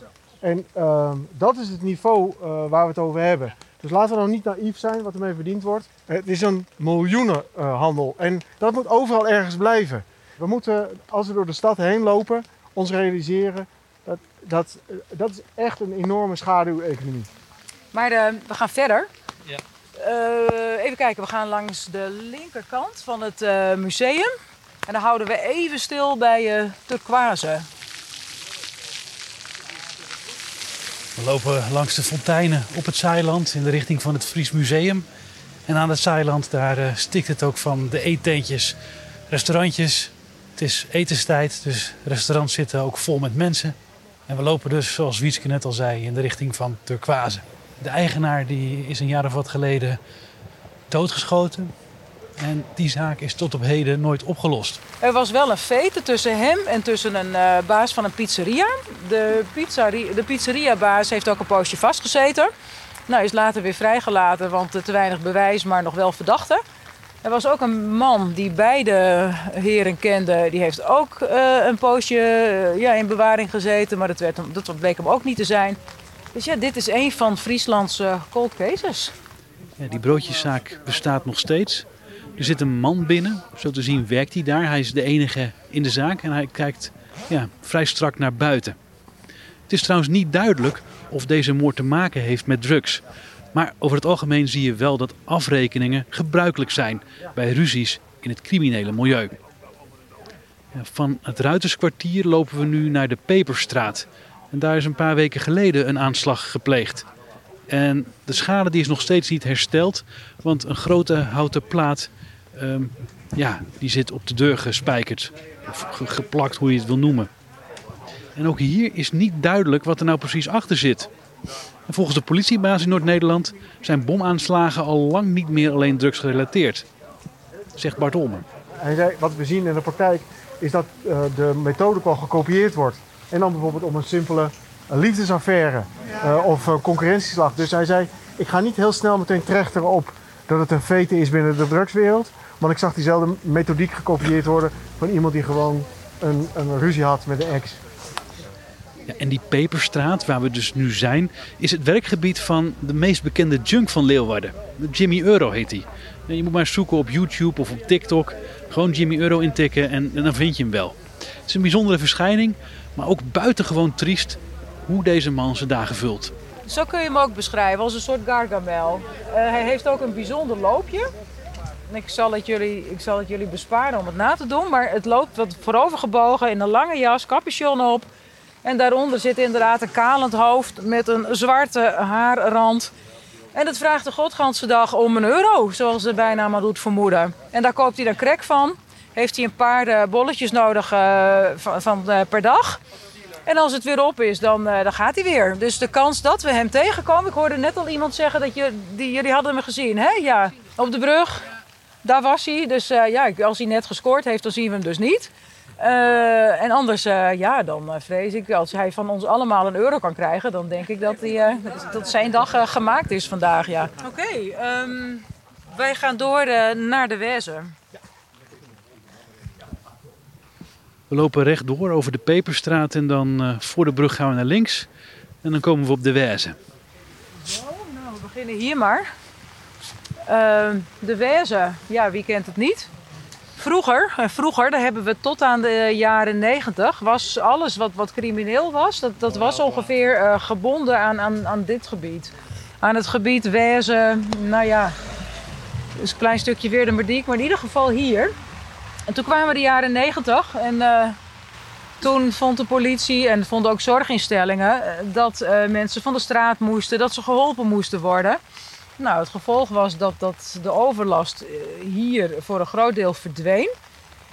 En ehm, dat is het niveau waar we het over hebben. Dus laten we nou niet naïef zijn wat ermee verdiend wordt. Het is een miljoenenhandel en dat moet overal ergens blijven. We moeten, als we door de stad heen lopen, ons realiseren dat dat, dat is echt een enorme schaduweconomie. Maar uh, we gaan verder. Ja. Uh, even kijken, we gaan langs de linkerkant van het uh, museum. En dan houden we even stil bij Turquoise. We lopen langs de fonteinen op het Zeiland in de richting van het Fries Museum. En aan het Zeiland daar uh, stikt het ook van de eetentjes, restaurantjes. Het is etenstijd, dus restaurants zitten ook vol met mensen. En we lopen dus, zoals Wietske net al zei, in de richting van Turquoise. De eigenaar die is een jaar of wat geleden doodgeschoten. En die zaak is tot op heden nooit opgelost. Er was wel een fete tussen hem en tussen een uh, baas van een pizzeria. De, pizzeria. de pizzeriabaas heeft ook een poosje vastgezeten. Nou, is later weer vrijgelaten, want te weinig bewijs, maar nog wel verdachte. Er was ook een man die beide heren kende. Die heeft ook uh, een poosje uh, ja, in bewaring gezeten, maar dat, werd, dat bleek hem ook niet te zijn. Dus ja, dit is een van Frieslands cold cases. Ja, die broodjeszaak bestaat nog steeds. Er zit een man binnen, zo te zien werkt hij daar. Hij is de enige in de zaak en hij kijkt ja, vrij strak naar buiten. Het is trouwens niet duidelijk of deze moord te maken heeft met drugs. Maar over het algemeen zie je wel dat afrekeningen gebruikelijk zijn bij ruzies in het criminele milieu. Van het Ruiterskwartier lopen we nu naar de Peperstraat. En daar is een paar weken geleden een aanslag gepleegd. En de schade die is nog steeds niet hersteld, want een grote houten plaat ehm, ja, die zit op de deur gespijkerd. Of ge- geplakt, hoe je het wil noemen. En ook hier is niet duidelijk wat er nou precies achter zit. En volgens de politiebaas in Noord-Nederland zijn bomaanslagen al lang niet meer alleen drugsgerelateerd. Zegt Bart Olmer. Hij zei, wat we zien in de praktijk is dat eh, de methode wel gekopieerd wordt. En dan bijvoorbeeld om een simpele eh, liefdesaffaire eh, of eh, concurrentieslag. Dus hij zei, ik ga niet heel snel meteen trechteren op dat het een fete is binnen de drugswereld. Want ik zag diezelfde methodiek gekopieerd worden van iemand die gewoon een, een ruzie had met een ex. Ja, en die Peperstraat, waar we dus nu zijn, is het werkgebied van de meest bekende junk van Leeuwarden. Jimmy Euro heet hij. Je moet maar zoeken op YouTube of op TikTok. Gewoon Jimmy Euro intikken en, en dan vind je hem wel. Het is een bijzondere verschijning, maar ook buitengewoon triest hoe deze man zijn dagen vult. Zo kun je hem ook beschrijven als een soort gargamel. Eh, hij heeft ook een bijzonder loopje. Ik zal, het jullie, ik zal het jullie besparen om het na te doen. Maar het loopt wat voorovergebogen in een lange jas, capuchon op. En daaronder zit inderdaad een kalend hoofd met een zwarte haarrand. En dat vraagt de godganse dag om een euro, zoals de bijnaam al doet vermoeden. En daar koopt hij dan crack van. Heeft hij een paar eh, bolletjes nodig eh, van, per dag. En als het weer op is, dan, eh, dan gaat hij weer. Dus de kans dat we hem tegenkomen... Ik hoorde net al iemand zeggen dat je, die, jullie hadden hem gezien. Hè? Ja, op de brug. Daar was hij. Dus eh, ja, als hij net gescoord heeft, dan zien we hem dus niet. Eh, en anders, eh, ja, dan eh, vrees ik... Als hij van ons allemaal een euro kan krijgen... dan denk ik dat, hij, eh, dat zijn dag eh, gemaakt is vandaag, ja. Oké, ehm, wij gaan door naar de Wezer. We lopen rechtdoor over de Peperstraat en dan eh, voor de brug gaan we naar links. En dan komen we op de Wijze. Nou, we beginnen hier maar. Ehm, de Weze, ja, wie kent het niet? Vroeger, en vroeger, daar hebben we tot aan de jaren negentig, was alles wat, wat crimineel was, dat, dat was ongeveer eh, gebonden aan, aan, aan dit gebied. Aan het gebied Weze, nou ja, dus een klein stukje weer de maar in ieder geval hier. En toen kwamen de jaren negentig en eh, toen vond de politie en vonden ook zorginstellingen eh, dat eh, mensen van de straat moesten, dat ze geholpen moesten worden. Nou, het gevolg was dat, dat de overlast hier voor een groot deel verdween.